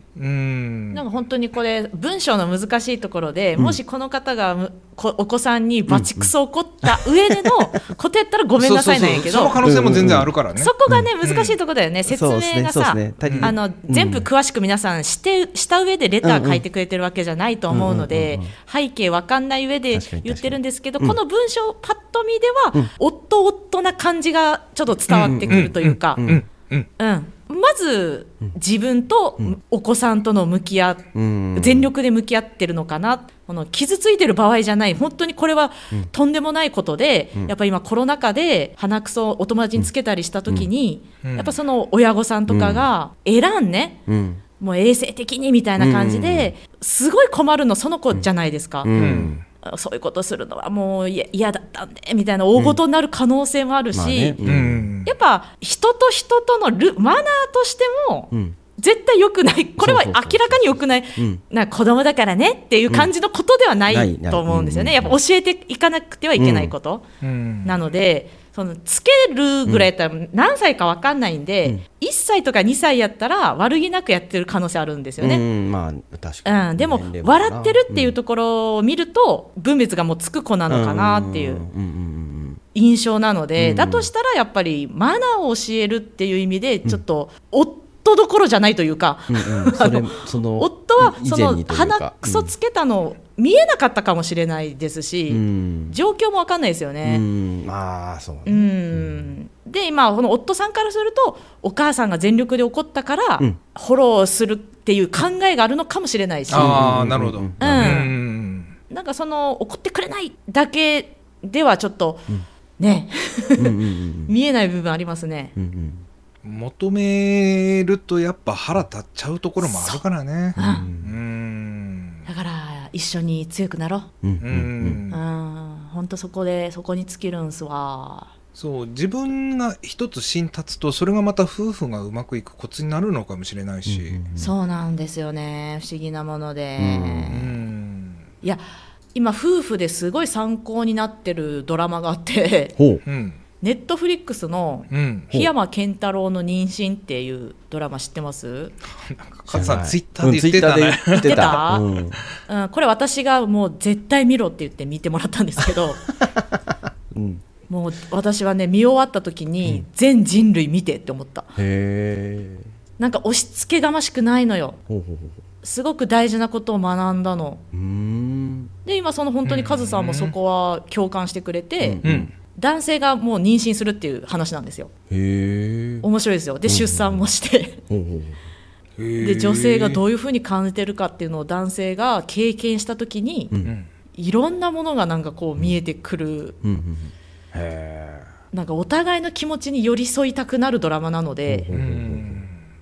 うんなんか本当にこれ文章の難しいところで、もしこの方がむこお子さんにバチクソ怒った上でのことやったらごめんなさいなんやけそどうそうそうその可能性も全然あるからね、そこがね難しいところだよね、説そうです明ねがそうでさ、すね足りあの全部詳しく皆さんしてした上でレター書いてくれてるわけじゃないと思うので、背景わかんない上で確かに言ってるんですけど、この文章パッと見では、おっとおっとな感じがちょっと伝わってくるというか、うんうんうんまず自分とお子さんとの向き合ううん全力で向き合ってるのかな、この傷ついてる場合じゃない、本当にこれはとんでもないことで、やっぱり今、コロナ禍で鼻くそをお友達につけたりしたときに、んやっぱその親御さんとかが、選んね、うんもう衛生的にみたいな感じで、すごい困るの、その子じゃないですか。うんそういうことするのはもういや嫌だったんでみたいな大事になる可能性もあるし、まあねうんうんやっぱ人と人とのルマナーとしても、うん絶対良くない、これはそ明うそうそうそうらかに良くない、うんなんか子供だからねっていう感じのことではなうんないいないと思うんですよね、うんやっぱ教えていかなくてはいけないことうんなので、そのつけるぐらいやったら、何歳か分かんないんで、1歳とか2歳やったら、悪気なくやってる可能性あるんですようね。んまあ確かにうん、でも年齢な笑ってるっていうところを見ると分別がもうつく子なのかなっていううんうんうん印象なので、だとしたらやっぱりマナーを教えるっていう意味でちょっと夫どころじゃないというか、うんうんそれその夫はそ以前のにというか鼻くそつけたの見えなかったかもしれないですし、うん状況も分かんないですようね。んまあそうねうんで今この夫さんからするとお母さんが全力で怒ったから、うんフォローするっていう考えがあるのかもしれないし。ああなるほど、うんんなんかその怒ってくれないだけではちょっと、ね見えない部分ありますね。うんうん求めるとやっぱ腹立っちゃうところもあるからねううんんだから一緒に強くなろうんううんんう。うん、本当そこでそこに尽きるんすわ。そう自分が一つ芯立つとそれがまた夫婦がうまくいくコツになるのかもしれないしそうなんですよね。不思議なもので、うんいや。今夫婦ですごい参考になってるドラマがあって ほううんネットフリックスのうん檜山健太郎の妊娠っていうドラマ知ってますカズさんツイッタうーんで言ってたツね、イッターで言ってた言うんうん、これ私がもう絶対見ろって言って見てもらったんですけど うんもう私はね見終わった時に全人類見てって思ったへえなんか押し付けがましくないのよほうほうほうほすごく大事なことを学んだのううーんで今その本当にカズさんもそこは共感してくれて、うんうん男性がもう妊娠するっていう話なんですよへえ面白いですよで出産もしてほうほうほうでで女性がどういうふうに感じてるかっていうのを男性が経験した時に、んいろんなものがなんかこう見えてくるうんうんうんへなんかお互いの気持ちに寄り添いたくなるドラマなので、うん